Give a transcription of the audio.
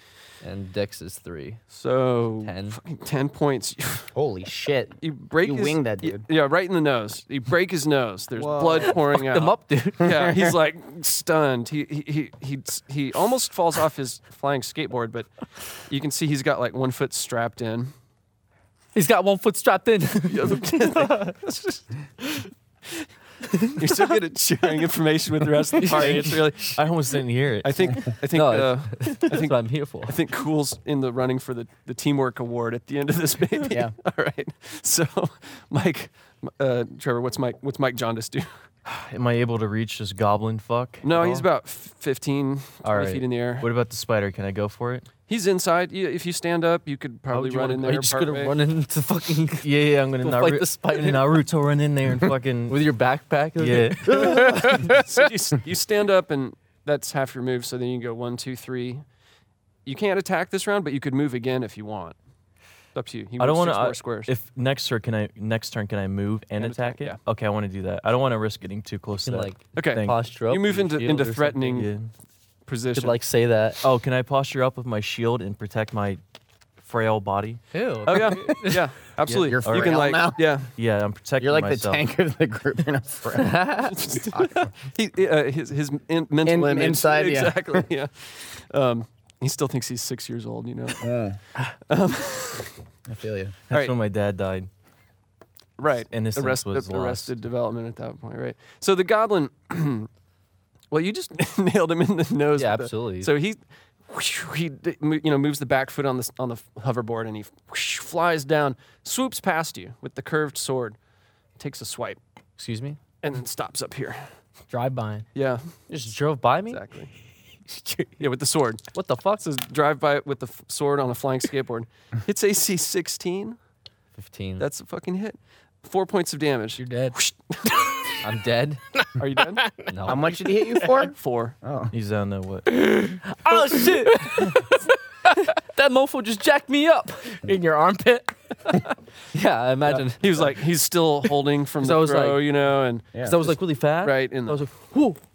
And Dex is three. So Ten. fucking ten points. Holy shit. You break You his, winged that y- dude. Yeah, right in the nose. You break his nose. There's blood pouring out. Them up, dude. yeah, he's like stunned. He he he he he almost falls off his flying skateboard, but you can see he's got like one foot strapped in. He's got one foot strapped in. You're so good at sharing information with the rest of the party. It's really. I almost didn't hear it. I think I think No, uh, I That's think what I'm here for. I think Cool's in the running for the, the teamwork award at the end of this baby. Yeah. All right. So, Mike, uh, Trevor, what's Mike? What's Mike Jaundice do? Am I able to reach this goblin fuck? No, at he's all? about f- 15, 20 All right. feet in the air. What about the spider? Can I go for it? He's inside. You, if you stand up, you could probably Would you run wanna- in are there. you just gonna partway. run into fucking Yeah, yeah. I'm gonna Go Naru- fight the spider. I'm gonna Naruto run in there and fucking. with your backpack? yeah. so you, s- you stand up, and that's half your move. So then you go one, two, three. You can't attack this round, but you could move again if you want. It's up to you. He I don't want want to. more to. squares. If next turn can I next turn can I move and, And attack, attack, it? Okay, I want to do that. I don't want to risk getting too close You to can, that. like, okay. thing. Posture up. You with move your into shield into or something. threatening Yeah. You position. could like say that. Oh, can I posture up with my shield and protect my frail body? Ew. oh yeah, yeah, absolutely. You're you can frail like now? yeah. Yeah, I'm protecting You're like the myself. tank of the group. You're not friend. He, uh, his his in, mental In- image inside, yeah. exactly. Yeah. Um, he still thinks he's six years old. You know. I feel you. That's Right. when my dad died. right innocence Arrest- was arrested development at that point right so the goblin well you just nailed him in the nose Yeah, with the- absolutely. so he he d- mo- you know moves the back foot on the s- on the hoverboard and he flies down swoops past you with the curved sword takes a swipe Excuse me. and then stops up here Drive by. yeah You just drove by me. exactly yeah with the sword What the fuck? so drive by it with the f- sword on a flying skateboard hits ac 16 Fifteen. that's a fucking hit four points of damage You're dead. I'm dead. are you dead No. How much did he hit you for? four He's down there. What? oh shit! that mofo just jacked me up. In your armpit. Yeah, I imagine. He was like, he's still holding from 'Cause the I was throw, like- you know, and Yeah. Cause I was like really fat. right in I was the like, whoo.